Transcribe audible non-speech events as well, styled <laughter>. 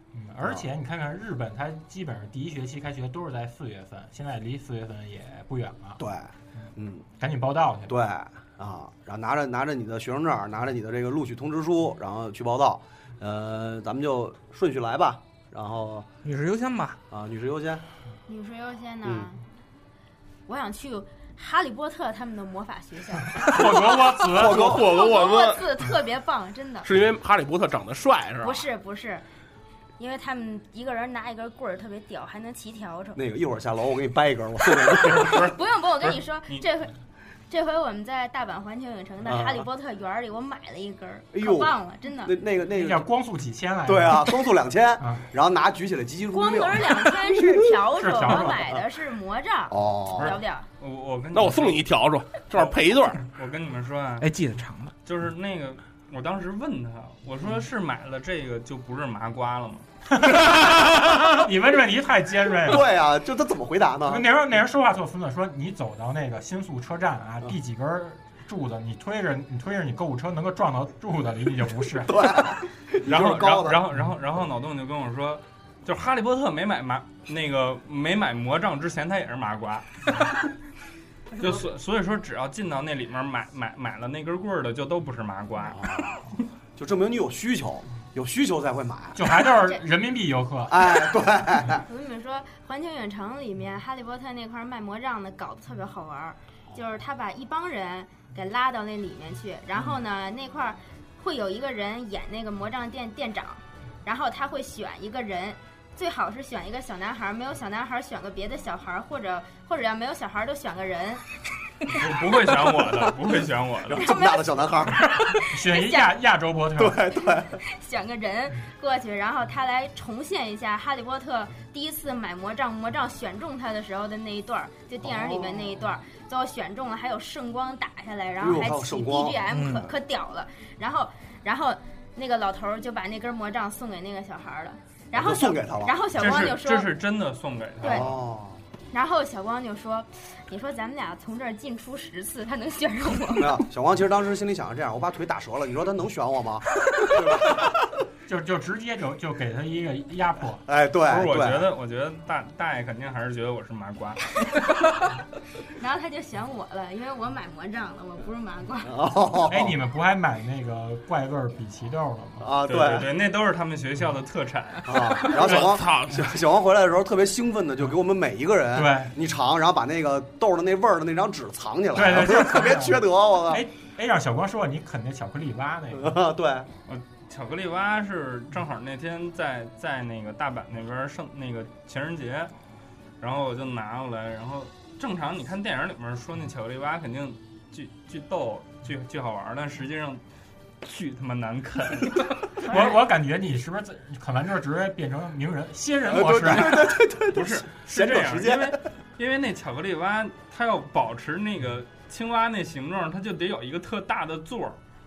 嗯，啊而且你看看日本，它基本上第一学期开学都是在四月份，现在离四月份也不远了，对，嗯，赶紧报道去吧。对啊，然后拿着拿着你的学生证儿，拿着你的这个录取通知书，然后去报道。呃，咱们就顺序来吧。然后女士优先吧，啊，女士优先。女士优先呢？嗯我想去哈利波特他们的魔法学校，霍格沃茨，霍格霍格沃 <laughs> 沃兹兹特别棒，真的。是啊因为哈利波特长得帅是吧？不是不是，因为他们一个人拿一根棍儿特别屌，还能骑笤帚。那个一会儿下楼我给你掰一根，我送给 <laughs> 你。不用不用，我跟你说你，这回这回我们在大阪环球影城的啊哈利波特园儿里，我买了一根儿，哎呦可棒了，真的。那那个那那叫个，光速几千来。对，啊，光速两千啊，然后拿举起来急急如光律轮令。儿两千是 <laughs> 笤是帚，笤帚我买的是魔杖，哦，屌不屌？我我跟那我送你一笤帚，正好配一对儿。我跟你们说啊，哎，记得长了，就是那个，我当时问他，我嗯说是买了这个就不是麻瓜了吗？ <laughs> 你问这问题太尖锐了。对啊，就他怎么回答呢？那时候那人说话特孙子，说你走到那个新宿车站啊，嗯第几根柱子，你推着你推着你购物车能够撞到柱子里，你就 <laughs> 不是。然后， <laughs> 你就是然高后，的然后，然后，然后脑洞就跟我说，就是哈利波特没买麻那个没买魔杖之前，他也是 <laughs> 麻瓜。就所所以说，只要进到那里面买买买了那根棍儿的，就都不是麻瓜。就证明你有需求，有需求才会 <laughs> 买。就还就是人民币游客，哎，对，我跟你们说，环球影城里面哈利波特那块儿卖魔杖的搞得特别好玩儿，就是他把一帮人给拉到那里面去，然后呢那块儿会有一个人演那个魔杖店店长，然后他会选一个人。最好是选一个小男孩儿，没有小男孩儿选个别的小孩儿，或者或者要没有小孩儿就选个人，不不会选我的，不会选 <laughs> 我的。这么大的小男孩儿，选一亚亚洲模特，对对， <laughs> 选个人过去，然后他来重现一下哈利波特第一次买魔杖，魔杖选中他的时候的那一段儿，就电影里面那一哦段儿，最后选中了，还有圣光打下来，然后哎还呦还有起圣光 BGM，可、嗯可屌了。然后，然后那个老头儿就把那根魔杖送给那个小孩儿了，然后啊就小送给他了然后小这光就是说这，是真的送给他。对哦，然后小光就说，你说咱们俩从这儿进出十次，他能选上我？ <laughs> 没有。小光其实当时心里想是这样：我把腿打折了，你说他能选我吗？就就直接就就给他一个压迫。哎，对，不是，我觉对，啊得，我觉得大大爷肯定还是觉得我是麻瓜。然后他就选我了，因为我买魔杖了，我不是麻瓜。哦，哎，你们不还买那个怪味儿比奇豆了吗？啊，对对对，那都是他们学校的特产。啊，然后小我王操！小小王回来的时候特别兴奋的，就给我们每一个人，对，你尝，然后把那个豆的那味儿的那张纸藏起来，对对 <laughs> 对特别缺德，哦我哎哎，让小光说你啃那巧克力蛙那嗯个，操，啊，对，巧克力蛙是正好那天在在那个大阪那边儿圣那个情人节，然后我就拿过来，然后正常你看电影里面说那巧克力蛙肯定巨巨逗巨巨好玩儿，但实际上巨他妈难啃。我我感觉你是不是在啃完之后直接变成名人新人模式？呃 <laughs> 不是是闲这整样，时间 <laughs> 因为因为那巧克力蛙它要保持那个青蛙那形状，它就得有一个特大的座儿。